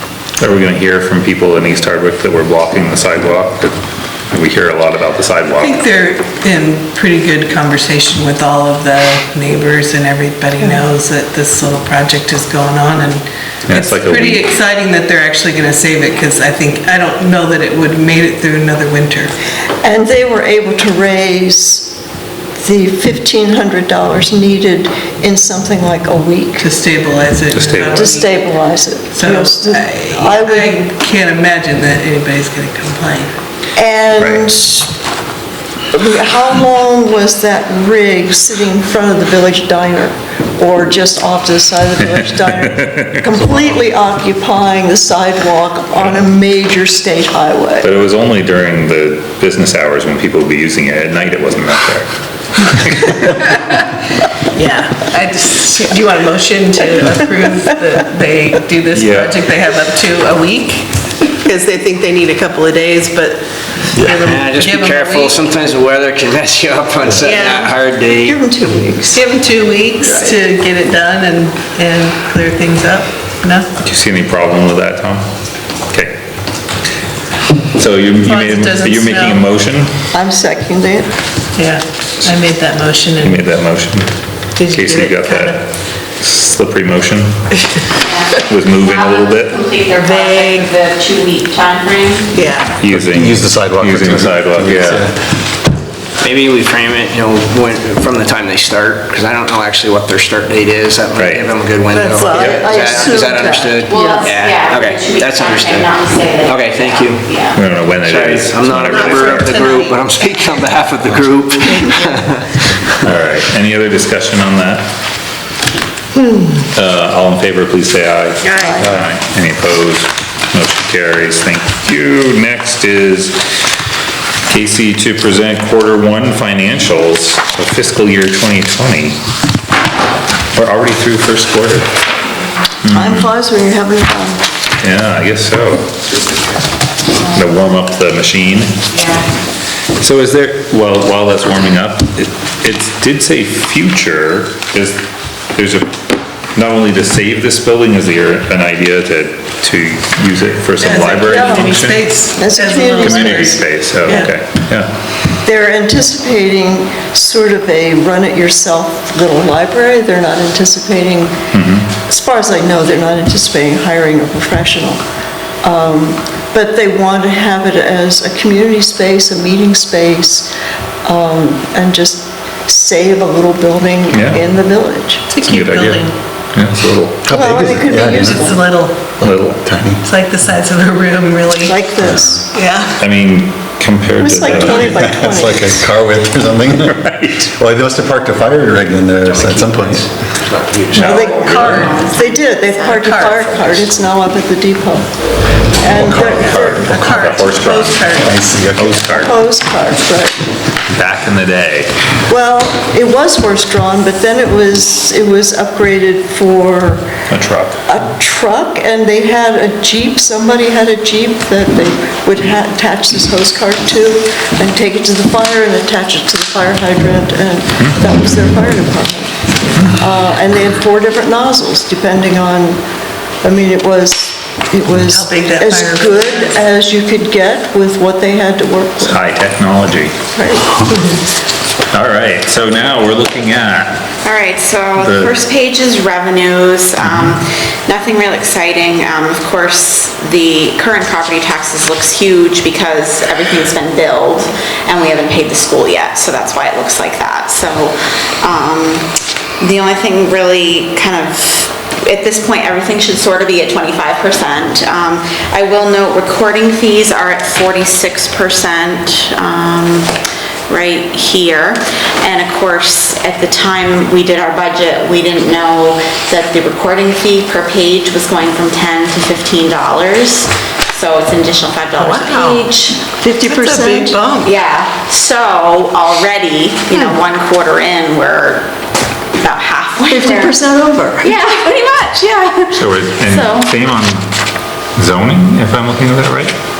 Are we gonna hear from people in East Hardwick that were blocking the sidewalk? We hear a lot about the I sidewalk. think they're in pretty good conversation with all of the neighbors and everybody knows that this little project is going on and Yeah, it's it's like a pretty week. exciting that they're actually gonna save it, cause I think, I don't know that it would have made it through another winter. And they were able to raise the $1,500 needed in something like a week to stabilize it. To stabilize. to stabilize it. So Yes, I I I would, can't imagine that anybody's gonna complain. and how long was that rig sitting in front of the village diner or just off to the side of the village diner? Completely occupying the sidewalk on a major state highway. But it was only during the business hours when people would be using it. At night, it wasn't that there. Yeah, I just, do you want a motion to approve that they do this Yeah. project they have up to a week? Because they think they need a couple of days, but give them, Yeah, just give be them a careful, week. sometimes the weather can mess you up on setting that Yeah. hard date. Give them two weeks. Give them two weeks to get it done and, and clear things up, no? Do you see any problem with that, Tom? Okay. So you, you long as made, it doesn't you're making a smell. motion? I'm seconding it. Yeah, I made that motion You and made that motion? Did you Casey, get it got that slippery motion? Was moving a little bit? Complete their project with the two-week timeframe. Yeah. Using. Use the sidewalk for Using the two- sidewalk, two weeks, yeah. Maybe we frame it, you know, when, from the time they start, because I don't know actually what their start date is, that might Right. give them a good window. That's, uh, I- Is that- I Is assumed that that. understood? Well, it's- yeah, Okay, the two-week that's timeframe, understood. Not to say that. Okay, thank you. We Yeah. don't know when it Sorry, is. I'm not a member of the group, but I'm speaking on behalf of the group. All right, any other discussion on that? Uh, all in favor, please say aye. Aye. Any opposed? Motion carries, thank you. Next is Casey to present quarter one financials for fiscal year 2020. We're already through first quarter. Time flies when you're having fun. Yeah, I guess so. Gonna warm up the machine. Yeah. So is there, well, while that's warming up, it, it did say future, is, there's a, not only to save this building, is there an idea to, to use it for some library Community function? space. That's as a community little Community space. space, oh, Yeah. okay, yeah, They're anticipating sort of a run-it-yourself little library. They're not anticipating, as far as I know, they're not anticipating hiring a professional. Um, But they want to have it as a community space, a meeting space, um, and just save a little building Yeah. in the village. It's a it's a cute good idea. building. Yeah, it's a little, How Well, big is it could be Yeah, used- It's a little, little, Tiny. it's like the size of a room, really. Like this. Yeah. I mean, compared to It's like the, 20 by It's 20. like a car width or something. Right. Well, they must have parked a fire rig in there at some point. Well, They carved, they did, they've carved a fire Carved. cart, it's now up at the depot. And they're A cart, horse drawn. closed cart. I see, okay. Coast Guard, closed cart, but, back in the day, well, it was horse-drawn, but then it was, it was upgraded for a truck. a truck, and they had a Jeep, somebody had a Jeep that they would ha- attach this hose cart to, and take it to the fire, and attach it to the fire hydrant, and that was their fire department. Uh, And they had four different nozzles, depending on, I mean, it was, it was How big that as fire- good as you could get with what they had to work with. High technology. All right, so now we're looking at, All right, so the The- first page is revenues. Um, Nothing real exciting. Um, Of course, the current property taxes looks huge because everything's been billed and we haven't paid the school yet, so that's why it looks like that. So um, the only thing really kind of at this point, everything should sort of be at 25%. Um, I will note, recording fees are at 46%, um, right here. And of course, at the time we did our budget, we didn't know that the recording fee per page was going from 10 to $15. So it's an additional $5 wow. a page. Fifty That's a percent? big Hmm. bump. Yeah, so already, you know, one quarter in, we're about halfway. there. Fifty percent over. Yeah, pretty much, yeah. so we're, So- and same on zoning, if I'm looking at that right?